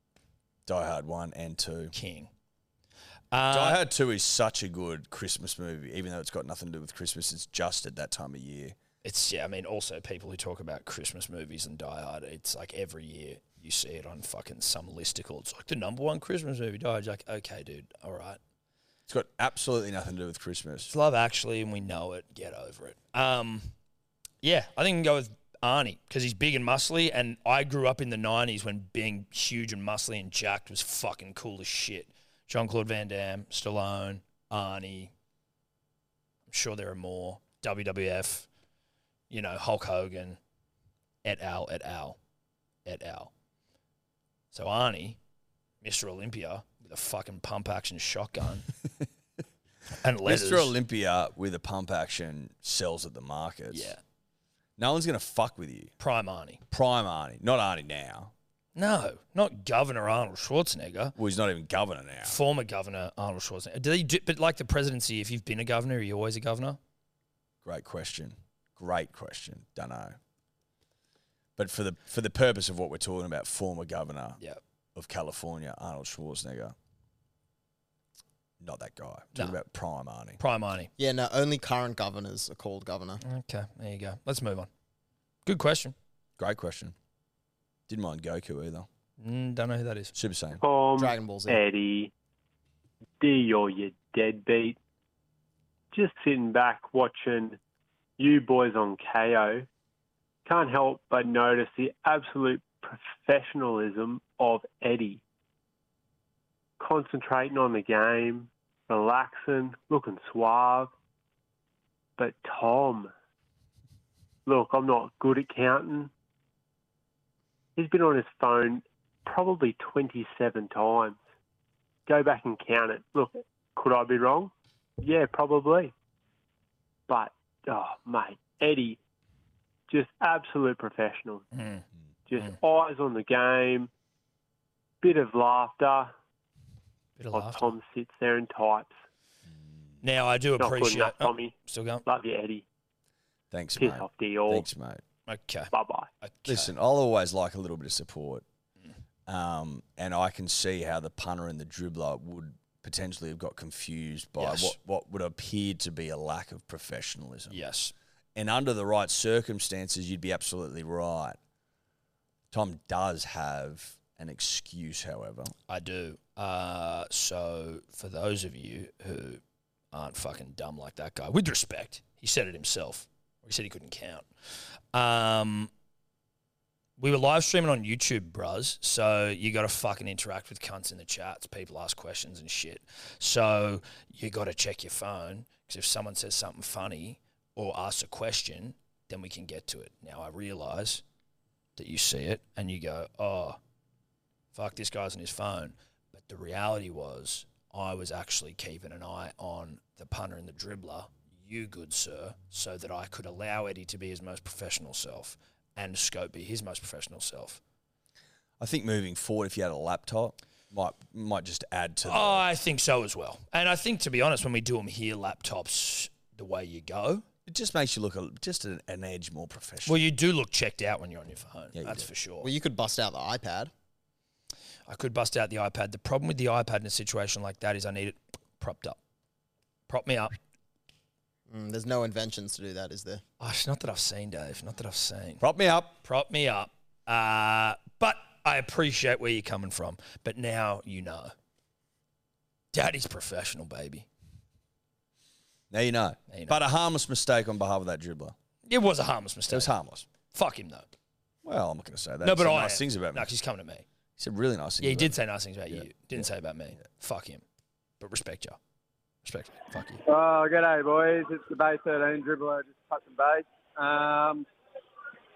Die Hard 1 and 2. King. Uh, Die Hard 2 is such a good Christmas movie, even though it's got nothing to do with Christmas. It's just at that time of year. It's yeah. I mean, also people who talk about Christmas movies and Die Hard, it's like every year you see it on fucking some listicle. It's like the number one Christmas movie. Die Hard. You're like, okay, dude, all right. It's got absolutely nothing to do with Christmas. It's Love Actually, and we know it. Get over it. Um, yeah, I think I can go with Arnie because he's big and muscly, and I grew up in the '90s when being huge and muscly and jacked was fucking cool as shit. Jean Claude Van Damme, Stallone, Arnie. I'm sure there are more. WWF, you know, Hulk Hogan, et al, et al, et al. So Arnie, Mr. Olympia, with a fucking pump action shotgun. and letters. Mr. Olympia with a pump action sells at the markets. Yeah. No one's going to fuck with you. Prime Arnie. Prime Arnie, not Arnie now. No, not Governor Arnold Schwarzenegger. Well, he's not even governor now. Former Governor Arnold Schwarzenegger. Do they do, but like the presidency, if you've been a governor, are you always a governor? Great question. Great question. Dunno. But for the for the purpose of what we're talking about, former governor Yep. of California, Arnold Schwarzenegger. Not that guy. No. Talking about prime Arnie. Prime Arnie. Yeah, no, only current governors are called governor. Okay, there you go. Let's move on. Good question. Great question. Didn't mind Goku either. Mm, don't know who that is. Super Saiyan. Tom, Um, Dragon Ball Z. Eddie, Dio, you deadbeat. Just sitting back watching you boys on KO. Can't help but notice the absolute professionalism of Eddie. Concentrating on the game, relaxing, looking suave. But Tom, look, I'm not good at counting. He's been on his phone probably 27 times. Go back and count it. Look, could I be wrong? Yeah, probably. But, oh, mate, Eddie, just absolute professional. Mm. Just eyes on the game, bit of laughter Bit of while laughter. Tom sits there and types. Now, I do Not good appreciate. enough, oh, Tommy. still going. Love you, Eddie. Thanks, Piss mate. off, Dior. Thanks, mate. Okay. Bye bye. okay. Listen, I'll always like a little bit of support. Um, and I can see how the punter and the dribbler would potentially have got confused by Yes. what, what would appear to be a lack of professionalism. Yes. And under the right circumstances, you'd be absolutely right. Tom does have an excuse, however. I do. Uh, so, for those of you who aren't fucking dumb like that guy, with respect, he said it himself. He said he couldn't count. Um, we were live streaming on YouTube, bros. So you got to fucking interact with cunts in the chats. People ask questions and shit. So you got to check your phone because if someone says something funny or asks a question, then we can get to it. Now I realize that you see it and you go, oh, fuck, this guy's on his phone. But the reality was, I was actually keeping an eye on the punter and the dribbler, you good sir, so that I could allow Eddie to be his most professional self and Scope be his most professional self. I think moving forward, if you had a laptop, might might just add to the Oh, I think so as well. And I think, to be honest, when we do them here, laptops, the way you go, It just makes you look a, just an, an edge more professional. well, you do look checked out when you're on your phone. Yeah, you that's do. for sure. Well, you could bust out the iPad. I could bust out the iPad. The problem with the iPad in a situation like that is I need it propped up. Prop me up. Mm, there's no inventions to do that, is there? Oh, it's not that I've seen, Dave. Not that I've seen. Prop me up. prop me up. Uh, but I appreciate where you're coming from. But now you know. Daddy's professional, baby. Now you know. Now you know. But a harmless mistake on behalf of that dribbler. It was a harmless It mistake. was harmless. Fuck him though. Well, I'm not going to say that. no, He but said I nice am. things about me. No, he he's coming at me. said really nice things. Yeah, he about did me. say nice things about Yeah. you. Didn't say about me. Fuck him. But respect you. Respect. Me. Fuck you. Oh, g'day, boys. It's the Bay 13 dribbler, just touching base. Um,